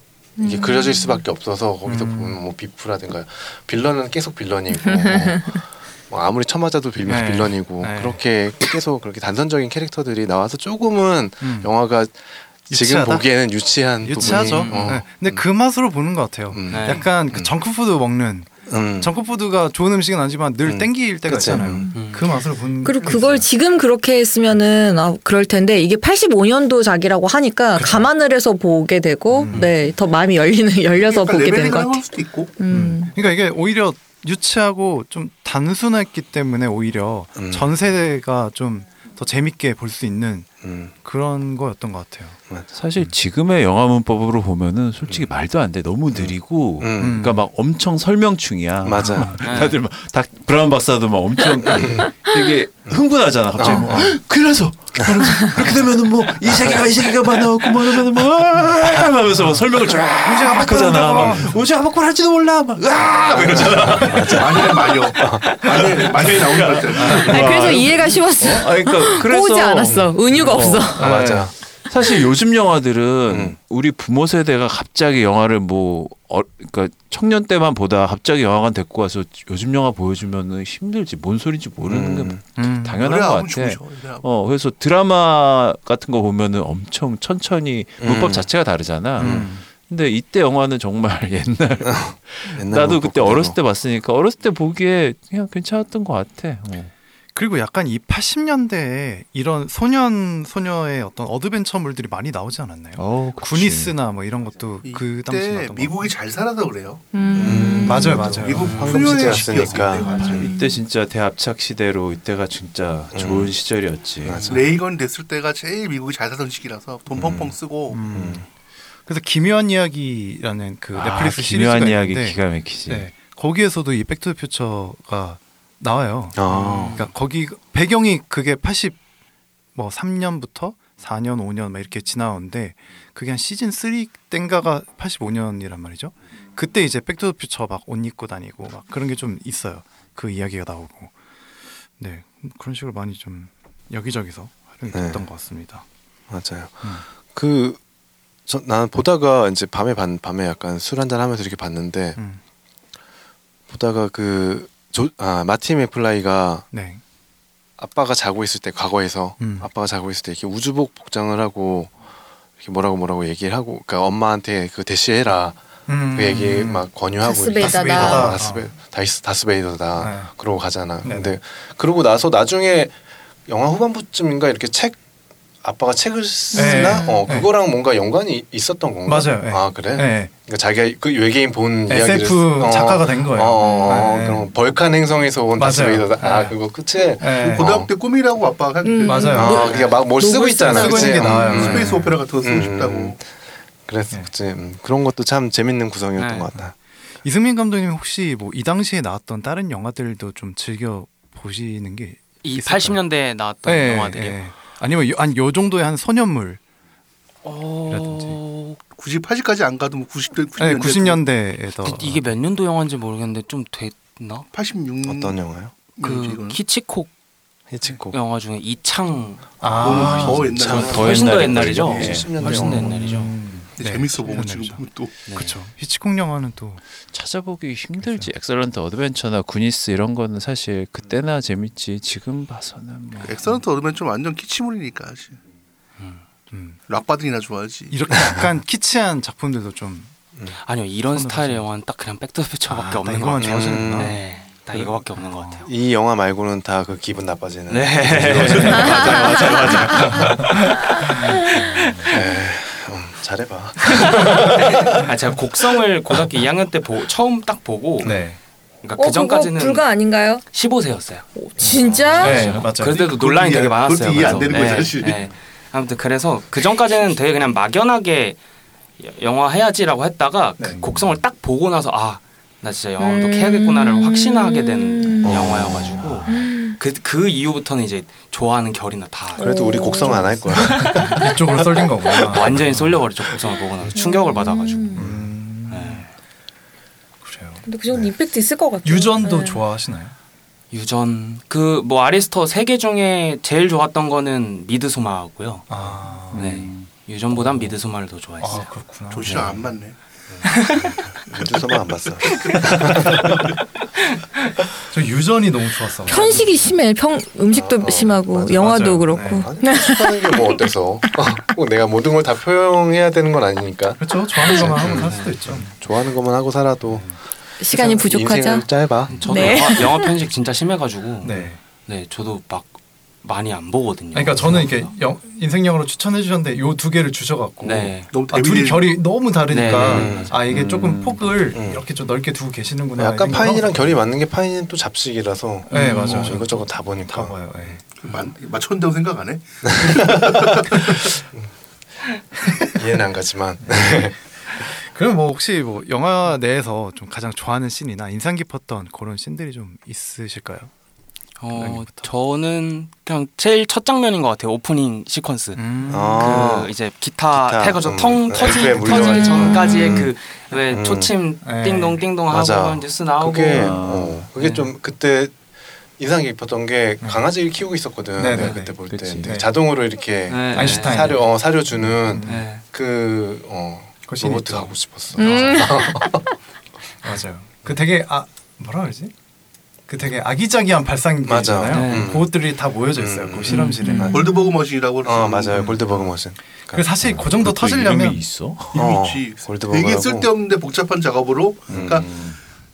이게 그려질 수밖에 없어서 거기서 음. 보면 뭐 비프라든가 빌런은 계속 빌런이고 뭐, 뭐 아무리 쳐맞아도 빌, 네. 빌런이고 네. 그렇게 계속 그렇게 단선적인 캐릭터들이 나와서 조금은 음. 영화가 지금 유치하다? 보기에는 유치한 유치하죠. 부분이 어. 네. 근데 그 맛으로 보는 것 같아요. 음. 네. 약간 그 정크푸드 먹는 음. 정크푸드가 좋은 음식은 아니지만 늘 음. 땡길 때가 그치. 있잖아요. 음. 그 맛으로 보는 그리고 게 그걸 있어요. 지금 그렇게 했으면은 아 그럴 텐데 이게 85년도 작이라고 하니까 감안을 해서 보게 되고 네 더 마음이 열리는 열려서 약간 보게 되는 그러니까 레벨링을 것 한 같아. 걸 수도 있고 음. 그러니까 이게 오히려 유치하고 좀 단순했기 때문에 오히려 음. 전 세대가 좀 더 재밌게 볼 수 있는 음. 그런 거였던 것 같아요. 사실 지금의 영화 문법으로 보면은 솔직히 말도 안 돼. 너무 느리고 음. 그러니까 막 엄청 설명충이야. 맞아. 다들 막 닥, 브라운 박사도 막 엄청 그 되게 흥분하잖아. 갑자기 뭐 "헉, 큰일 나서 그렇게 되면은 뭐 이 세계가 네. 이 세계가 막 나오고 뭐 하면은 막 "아!" 하면서 막 설명을 쫙 하잖아. 막 오지가 막꿀 할지도 몰라. 막 으아! 막 이러잖아. 마녀 마녀 마녀 마녀 나오는 것 같아. 아니, 그래서 이해가 쉬웠어. 아, 그러니까 그래서 꼬우지 않았어. 은유가 없어. 아, 맞아. 사실 요즘 영화들은 음. 우리 부모 세대가 갑자기 영화를 뭐 어, 그러니까 청년 때만 보다 갑자기 영화관 데리고 와서 요즘 영화 보여주면은 힘들지 뭔 소리인지 모르는 음. 게 음. 당연한 노래하면 것 같아. 죽이죠, 노래하면. 어 그래서 드라마 같은 거 보면은 엄청 천천히 문법 음. 자체가 다르잖아. 음. 근데 이때 영화는 정말 옛날 옛날 나도 그때 문법대로. 어렸을 때 봤으니까 어렸을 때 보기에 그냥 괜찮았던 것 같아. 어. 그리고 약간 이 80년대에 이런 소년 소녀의 어떤 어드벤처물들이 많이 나오지 않았나요? 어, 그치. 구니스나 뭐 이런 것도 그 당시 이때 나왔던 거. 그렇죠. 미국이 잘 살아서 그래요. 그렇죠. 음. 맞아요, 맞아요. 미국 황금 풍요의 시대였으니까. 시기였으니까 음. 완전히. 아, 이때 진짜 대합착 시대로 이때가 진짜 음. 좋은 시절이었지. 맞아. 레이건 됐을 때가 제일 미국이 잘 살던 시기라서 돈 펑펑 쓰고 음. 그래서 기묘한 이야기라는 그 넷플릭스 아, 시리즈가 기묘한 이야기 있는데 기가 막히지. 네. 거기에서도 이 백투더퓨처가 나와요. 아. 그러니까 거기 배경이 그게 80 뭐 3년부터 4년, 5년 막 이렇게 지나오는데 그게 한 시즌 3 땐가가 85년이란 말이죠. 그때 이제 백투더퓨처 막 옷 입고 다니고 막 그런 게 좀 있어요. 그 이야기가 나오고. 네. 그런 식으로 많이 좀 여기저기서 활용이 네. 됐던 것 같습니다. 맞아요. 음. 그, 저, 나는 보다가 이제 밤에, 밤, 밤에 약간 술 한잔 하면서 이렇게 봤는데, 음. 보다가 그, 조, 아, 마티 맥플라이가 네. 아빠가 자고 있을 때, 과거에서 음. 아빠가 자고 있을 때 이렇게 우주복 복장을 하고, 이렇게 뭐라고 뭐라고 얘기를 하고, 그러니까 엄마한테 그 대시해라. 그 얘기 막 권유하고 다스베이더다. 이렇게 다스베이더다. 다스베 다이스 다스베이더다 아. 네. 그러고 가잖아 네네. 근데 그러고 나서 나중에 영화 후반부쯤인가 이렇게 책 아빠가 책을 쓰나 네. 어 네. 그거랑 뭔가 연관이 있었던 건가 맞아요. 네. 아 그래 네. 그러니까 자기가 그 외계인 본 이야기를 SF 쓰- 작가가 된 거예요. 어, 어, 어, 네. 그럼 벌칸 행성에서 온 맞아요. 다스베이더다 아 네. 그거 끝에 네. 고등학교 때 꿈이라고 아빠가 음. 맞아요. 어, 네. 아, 그러니까 막 뭘 쓰고 로봇을 있잖아 쓰고 그치? 있는 게 나와요. 음, 스페이스 오페라 같은 거 쓰고 음. 싶다고 그래서 네. 그치 음, 그런 것도 참 재밌는 구성이었던 네. 것 같다 이승민 감독님 혹시 뭐 이 당시에 나왔던 다른 영화들도 좀 즐겨 보시는 게 이 있을까요? 80년대에 나왔던 예, 영화들이요. 예. 아니면 한요 정도의 한 소년물 어... 90, 80까지 안 가도 뭐 90대, 90년대, 네, 90년대에서 그, 이게 몇 년도 영화인지 모르겠는데 좀 됐나? 86 어떤 영화요 네, 그 키치콕 예, 히치콕 어. 영화 중에 이창 그 아, 더 옛날 참, 영화. 더 훨씬 더 옛날이죠. 옛날이죠. 음. 예. 70년대 훨씬 영화. 더 옛날이죠. 네, 재밌어 보고 지금 보면 또 그렇죠. 히치콕 영화는 또 찾아보기 힘들지. 엑설런트 어드벤처나 구니스 이런 거는 사실 그때나 재밌지. 지금 봐서는 뭐. 엑설런트 얻으면 좀 완전 키치물이니까 사실. 음. 락바들이나 좋아하지. 이렇게 약간 키치한 작품들도 좀 아니요 이런 선호하시는 스타일의 영화는 딱 그냥 백투더퓨처밖에 아, 없는 딱 것 이거만 같아요. 좋아하시는구나. 네, 딱 이거밖에 없는 것 같아요. 이 영화 말고는 다 그 기분 나빠지는. 네. 맞아 맞아 맞아. 음, 잘해봐. 아 제가 곡성을 고등학교 2학년 때 보, 처음 딱 보고 그러니까 그 전까지는 어, 네. 불가 아닌가요? 15세였어요. 진짜? 맞아요. 그런데도 논란이 그것도 네, 되게 이해- 많았어요. 그것도 이해 안 그래서. 되는 거예요, 네, 사실. 네. 아무튼 그래서 그 전까지는 되게 그냥 막연하게 여- 영화 해야지라고 했다가 그 네. 곡성을 딱 보고 나서 아. 나 진짜 영화도 해야겠구나를 확신하게 된 영화여가지고 그 그 이후부터는 이제 좋아하는 결이나 다 그렇죠. 그래도 우리 곡성 안 할 거야. 이쪽으로 쏠린 거구나. 완전히 쏠려버렸죠 곡성을 보고 나서 충격을 받아가지고 음, 네. 그래요. 근데 그 정도 임팩트 있을 것 같아요. 유전도 네. 좋아하시나요? 유전 그 뭐 아리스터 세 개 중에 제일 좋았던 거는 미드소마고요. 아, 네 유전보단 미드소마를 더 좋아했어요. 아 그렇구나. 조시랑 안 맞네. 민준서만 안 봤어. 저 유전이 너무 좋았어. 편식이 심해. 평 음식도 심하고 맞아, 영화도 맞아요. 그렇고. 네. 아니 하는 게 뭐 어때서? 꼭 내가 모든 걸 다 표현해야 되는 건 아니니까 그렇죠. 음. 좋아하는 것만 하고 살 수도 있죠. 좋아하는 것만 하고 살아도 시간이 부족하자. 인생은 짧아. 음. 저도 네. 영화, 영화 편식 진짜 심해가지고 네. 네. 저도 막 많이 안 보거든요. 아니, 그러니까 저는 이렇게 영, 인생 영화로 추천해 주셨는데 요 두 개를 주셔갖고 네. 너무 아, 둘이 데뷔- 결이 너무 다르니까 네, 네, 아 이게 조금 음. 폭을 음. 이렇게 좀 넓게 두고 계시는구나. 약간 이런 파인이랑 생각하고 결이 맞는 게 파인은 또 잡식이라서 음. 네, 뭐 맞아요. 이것저것 다 다 보니까 봐요. 예. 맞, 맞췄다고 생각 안 해? 이해는 안 가지만 그럼 뭐 혹시 뭐 영화 내에서 좀 가장 좋아하는 씬이나 인상 깊었던 그런 씬들이 좀 있으실까요? 어, 감독님부터. 저는 그냥 제일 첫 장면인 것 같아요. 오프닝 시퀀스. 음. 아. 그 이제 기타, 기타, 태그죠. 음, 텅 네, 터지 그게 터지기 물려가지고. 전까지의 음. 그 왜 음. 초침 네. 띵동 띵동 맞아. 하고 뉴스 나오고 그게 아. 어, 그게 네. 좀 그때 인상 깊었던 게 강아지를 키우고 있었거든. 네, 네, 내가 네. 그때 볼 때 그치. 근데 네. 자동으로 이렇게 네, 아인슈타인. 사료 어, 사료 주는 음. 네. 그 어, 그 신이 로봇 있죠. 하고 싶었어. 음. 맞아요. 그 되게 아 뭐라 그러지? 그 되게 아기자기한 맞아. 발상기잖아요. 음. 그것들이 다 모여져 있어요. 음. 그 실험실에. 음. 골드버그 머신이라고 어 맞아요 골드버그 머신. 그 사실 그 정도 터지려면 이름이 있어? 어, 이미지 골드버그라고. 되게 쓸데없는데 복잡한 작업으로 그러니까 음.